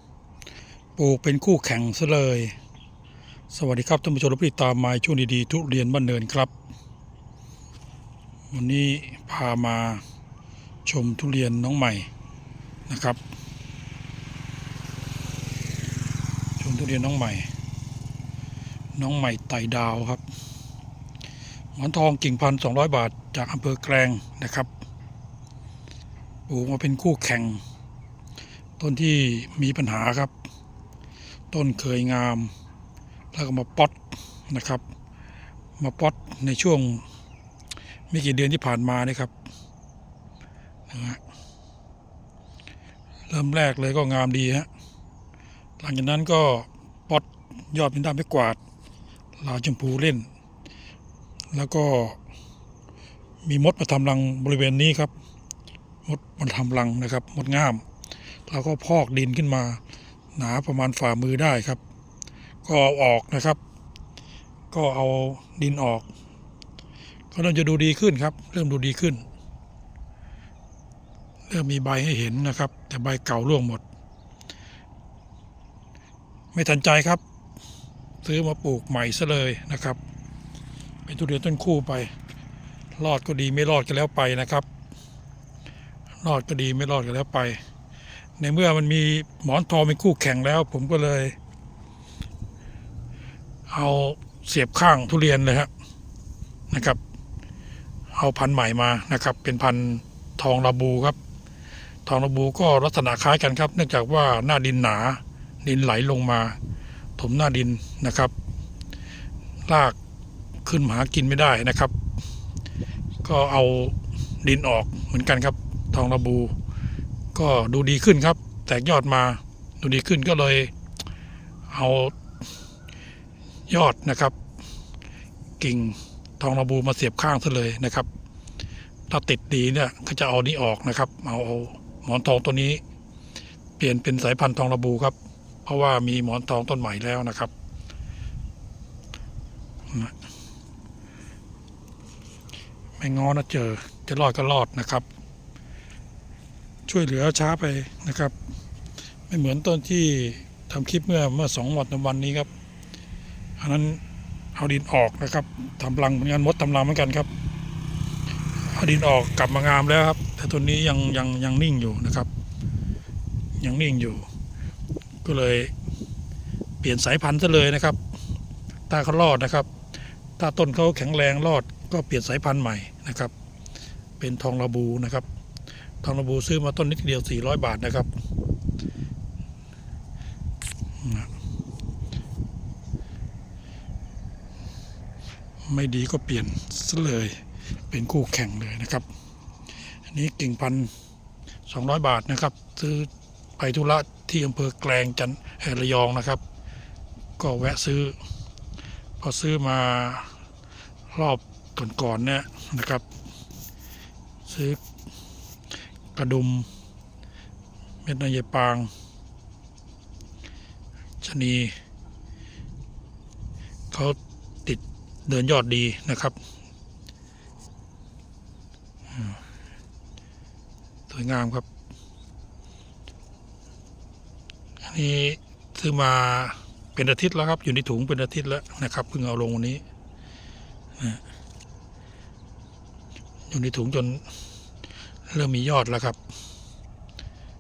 ปลูกเป็นคู่แข่งซะเลย สวัสดีครับท่านผู้ชมที่ตามมาช่วงดีๆทุเรียนบ้านเนินครับ วันนี้พามาชมทุเรียนน้องใหม่นะครับ ชมทุเรียนน้องใหม่ น้องใหม่ไต่ดาวครับ หมอนทองกิ่งพันสองร้อยบาทจากอำเภอแกลงนะครับ ปลูกมาเป็นคู่แข่ง ต้นที่มีปัญหาครับ ต้นเคยงาม แล้วก็มาป๊อตนะครับ มาป๊อตในช่วงไม่กี่เดือนที่ผ่านมานี่ครับนะฮะเริ่มแรกเลยก็งามดีฮะหลังจากนั้นก็ป๊อตยอดเป็นด้ามไม่กวาดลาชมพูเล่น แล้วก็มีมดมาทำรังบริเวณนี้ครับ มดมันทำรังนะครับ มดง่าม แล้วก็พอกดินขึ้นมา หนาประมาณฝ่ามือได้ครับ ก็เอาออกนะครับ ก็เอาดินออก ก็เริ่มจะดูดีขึ้นครับ เริ่มดูดีขึ้น เริ่มมีใบให้เห็นนะครับ แต่ใบเก่าร่วงหมด ไม่ทันใจครับ ซื้อมาปลูกใหม่ซะเลยนะครับเป็นทุเรียนต้นคู่ไป รอดก็ดีไม่รอดก็แล้วไปนะครับ รอดก็ดีไม่รอดก็แล้วไป ในเมื่อมันมีหมอนทองเป็นคู่แข่งแล้ว ผมก็เลย เอาเสียบข้างทุเรียนเลยครับนะครับ เอาพันธุ์ใหม่มานะครับ เป็นพันธุ์ทองระบูครับ ทองระบูก็ลักษณะคล้ายกันครับ เนื่องจากว่าหน้าดินหนาดินไหลลงมา ถมหน้าดินนะครับรากขึ้นมาหากินไม่ได้นะครับ ก็เอาดินออกเหมือนกันครับ ทองระบู ก็ดูดีขึ้นครับ แตกยอดมาดูดีขึ้นก็เลยเอายอดนะครับ กิ่งทองระบูมาเสียบข้างซะเลยนะครับถ้าติดดีเนี่ยก็จะเอานี้ออกนะครับ เอาเอาหมอนทองตัวนี้ เปลี่ยนเป็นสายพันธุ์ทองระบูครับ เพราะว่ามีหมอนทองต้นใหม่แล้วนะครับไม่งอนะเจอจะรอดก็รอดนะครับ ช่วยเหลือช้าไปนะครับ ไม่เหมือนต้นที่ทำคลิปเมื่อเมื่อสองวันวันนี้ครับอันนั้นเอาดินออกนะครับทำรังเหมือนกันมดทำรังเหมือนกันครับเอาดินออกกลับมางามแล้วครับ แต่ต้นนี้ยังยังยังนิ่งอยู่นะครับ ยังนิ่งอยู่ ก็เลยเปลี่ยนสายพันธุ์ซะเลยนะครับถ้าเขารอดนะครับถ้าต้นเขาแข็งแรงรอดก็เปลี่ยนสายพันธุ์ใหม่นะครับ เป็นทองระบูนะครับ ทองระบูซื้อมาต้นนิดเดียว 400 บาทนะครับ ไม่ดีก็เปลี่ยนซะเลยเป็นคู่แข่งเลยนะครับ อันนี้กิ่งพันสองร้อยบาทนะครับ ซื้อไปธุระที่อำเภอแกลงจันทร์ระยองนะครับ ก็แวะซื้อ พอซื้อมารอบก่อนๆเนี่ยนะครับ ซื้อ กระดุม เม็ดนายปางชะนีเขาติดเดินยอดดีนะครับ สวยงามครับ อันนี้ซื้อมาเป็นอาทิตย์แล้วครับ อยู่ในถุงเป็นอาทิตย์แล้วนะครับเพิ่งเอาลงวันนี้ อยู่ในถุงจน เริ่มมียอดแล้วครับ